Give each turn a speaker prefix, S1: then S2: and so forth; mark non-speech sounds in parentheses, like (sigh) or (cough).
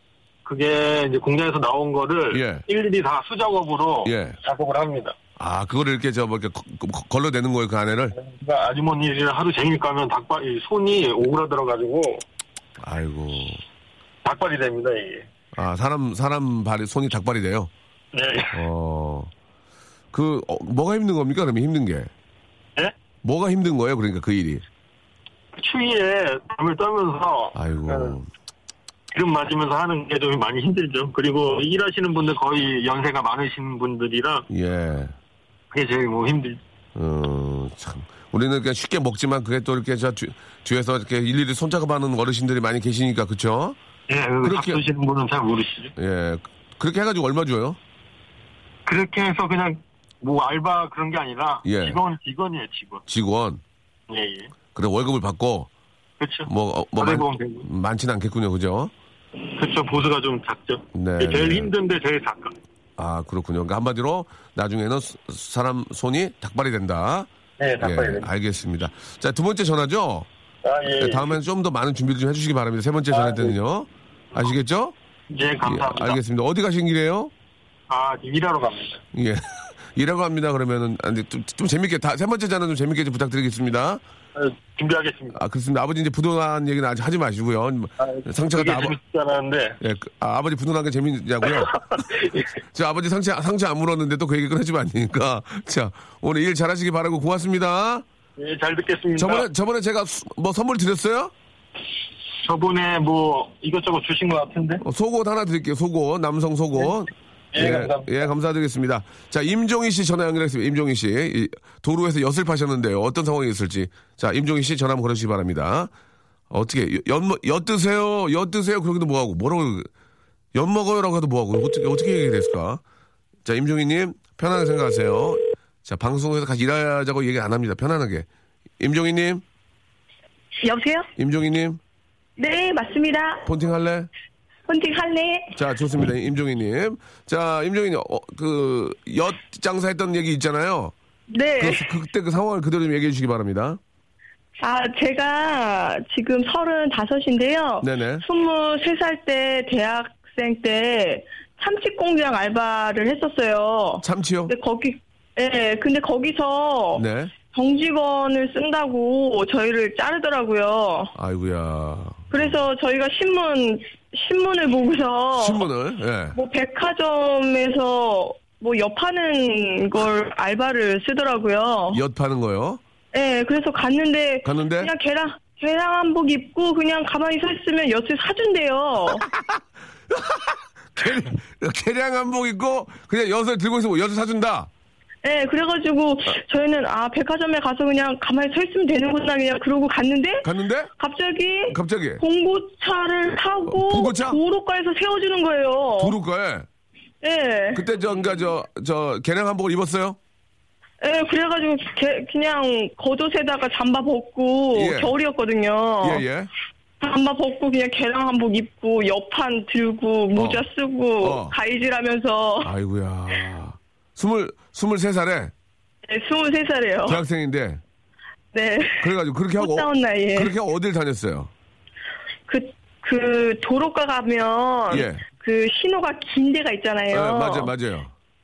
S1: 그게 이제 공장에서 나온 거를
S2: 예.
S1: 일일이 다 수작업으로
S2: 예.
S1: 작업을 합니다.
S2: 아, 그거를 이렇게 저, 뭐, 이렇게 거- 거- 걸러대는 거예요, 그 안에를?
S1: 그러니까 아주머니를 하루 종일 까면 닭발 이 손이 오그라들어가지고
S2: 아이고.
S1: 닭발이 됩니다 이게.
S2: 아, 사람, 사람 발이, 손이 닭발이 돼요? (laughs)
S1: 네.
S2: 어, 그, 어, 뭐가 힘든 겁니까? 그러면 힘든 게.
S1: 예?
S2: 뭐가 힘든 거예요? 그러니까 그 일이.
S1: 추위에 밤을 떨면서
S2: 아이고.
S1: 음, 기름 맞으면서 하는 게 좀 많이 힘들죠. 그리고 일하시는 분들 거의 연세가 많으신 분들이라
S2: 예.
S1: 그게 제일 뭐 힘들.
S2: 어, 참. 우리는 그냥 쉽게 먹지만 그게 또 이렇게 저 뒤, 뒤에서 이렇게 일일이 손작업하는 어르신들이 많이 계시니까, 그쵸?
S1: 예,
S2: 그렇게-
S1: 그렇게 드시는 분은 잘 모르시죠.
S2: 예. 그렇게 해가지고 얼마 줘요?
S1: 그렇게 해서 그냥 뭐 알바 그런 게 아니라
S2: 예.
S1: 직원 직원이에요 직원.
S2: 직원.
S1: 예 예.
S2: 그래, 월급을 받고,
S1: 그렇죠.
S2: 뭐, 어, 뭐,
S1: 사대보험 되고.
S2: 많진 않겠군요, 그죠?
S1: 그렇죠 보수가 좀 작죠.
S2: 네,
S1: 제일
S2: 네.
S1: 힘든데 제일 작아.
S2: 아, 그렇군요. 그러니까 한마디로 나중에는 스- 사람 손이 닭발이 된다.
S1: 네,
S2: 예, 알겠습니다. 자, 두 번째 전화죠?
S1: 아, 예.
S2: 네, 다음에는 좀 더 많은 준비를 좀 해주시기 바랍니다. 세 번째 전화 때는요. 아시겠죠?
S1: 예, 아, 네. 감사합니다.
S2: 예, 알겠습니다. 어디 가신 길이에요?
S1: 아, 일하러 갑니다.
S2: 예. (laughs) 이라고 합니다. 그러면은 아, 근데 좀, 좀 재밌게 다 세 번째 전화 좀 재밌게 좀 부탁드리겠습니다.
S1: 어, 준비하겠습니다.
S2: 아 그렇습니다. 아버지 이제 부도난 얘기는 아직 하지 마시고요. 음, 상처가
S1: 그게
S2: 다 아버,
S1: 재밌지 않았는데. (laughs)
S2: 예, 그- 아, 버지 부도난 게 재밌냐고요? 저 아버지 상처 상처 안 물었는데 또 그 얘기 끊어지면 안 되니까 (laughs) 자 오늘 일 잘하시기 바라고 고맙습니다.
S1: 예, 잘 듣겠습니다.
S2: 저번에 저번에 제가 수- 뭐 선물 드렸어요?
S1: 저번에 뭐 이것저것 주신 것 같은데.
S2: 어, 속옷 하나 드릴게요. 속옷 남성 속옷.
S1: 예, 감사합니다.
S2: 예, 감사드리겠습니다. 자, 임종희 씨 전화 연결했습니다. 임종희 씨. 이, 도로에서 엿을 파셨는데요. 어떤 상황이 있을지. 자, 임종희 씨 전화 한번 걸어주시기 바랍니다. 어떻게, 엿, 먹- 엿 드세요, 엿 드세요. 그러기도 뭐하고, 뭐라고, 엿 먹어요라고 해도 뭐하고, 어떻게, 어떻게 얘기해야 됐을까? 자, 임종희님, 편안하게 생각하세요. 자, 방송에서 같이 일하자고 얘기 안 합니다. 편안하게. 임종희님,
S3: 여보세요?
S2: 임종희님,
S3: 네 맞습니다.
S2: 폰팅 할래?
S3: 혼팅 할래?
S2: 자, 좋습니다. 임종희님. 자, 임종희님, 어, 그, 엿 장사했던 얘기 있잖아요.
S3: 네.
S2: 그, 그때 그 상황을 그대로 좀 얘기해 주시기 바랍니다.
S3: 아 제가 지금 서른 다섯인데요.
S2: 네네.
S3: 스물세 살 때 대학생 때 참치 공장 알바를 했었어요.
S2: 참치요?
S3: 근데 거기 예, 근데 거기서
S2: 네.
S3: 정직원을 쓴다고 저희를 자르더라고요.
S2: 아이고야.
S3: 그래서 저희가 신문 신문을 보고서
S2: 신문을, 예.
S3: 뭐 백화점에서 뭐 여파는 걸 알바를 쓰더라고요.
S2: 엿 파는 거요?
S3: 네, 그래서 갔는데
S2: 갔는데?
S3: 그냥 계란 계란 한복 입고 그냥 가만히 서 있으면 엿을 (laughs) 사준대요.
S2: 계량, 계량 한복 입고 그냥 엿을 들고 있으면 엿을 사준다.
S3: 네, 그래가지고 저희는 아 백화점에 가서 그냥 가만히 서 있으면 되는구나 그냥 그러고 갔는데
S2: 갔는데
S3: 갑자기
S2: 갑자기
S3: 봉고차를 타고
S2: 예. 어, 봉고차?
S3: 도로가에서 세워주는 거예요.
S2: 도로가에
S3: 예.
S2: 그때 전가 저저 계량 한복을 입었어요?
S3: 예, 그래가지고 게- 그냥 겉옷에다가 잠바 벗고
S2: 예.
S3: 겨울이었거든요.
S2: 예예.
S3: 잠바 벗고 그냥 개랑 한복 입고 옆판 들고 모자
S2: 어.
S3: 쓰고
S2: 어. 아.
S3: 가이질하면서
S2: 아이고야. 스물 스물세 살에
S3: 네, 23살이에요.
S2: 대학생인데
S3: 네.
S2: 그래가지고 그렇게 하고 어,
S3: 꽃다운 나이에
S2: 그렇게 하고 어딜 다녔어요?
S3: 그, 그 도로가 가면
S2: 예.
S3: 그 신호가 긴 데가 있잖아요.
S2: 예, 맞아요 맞아요.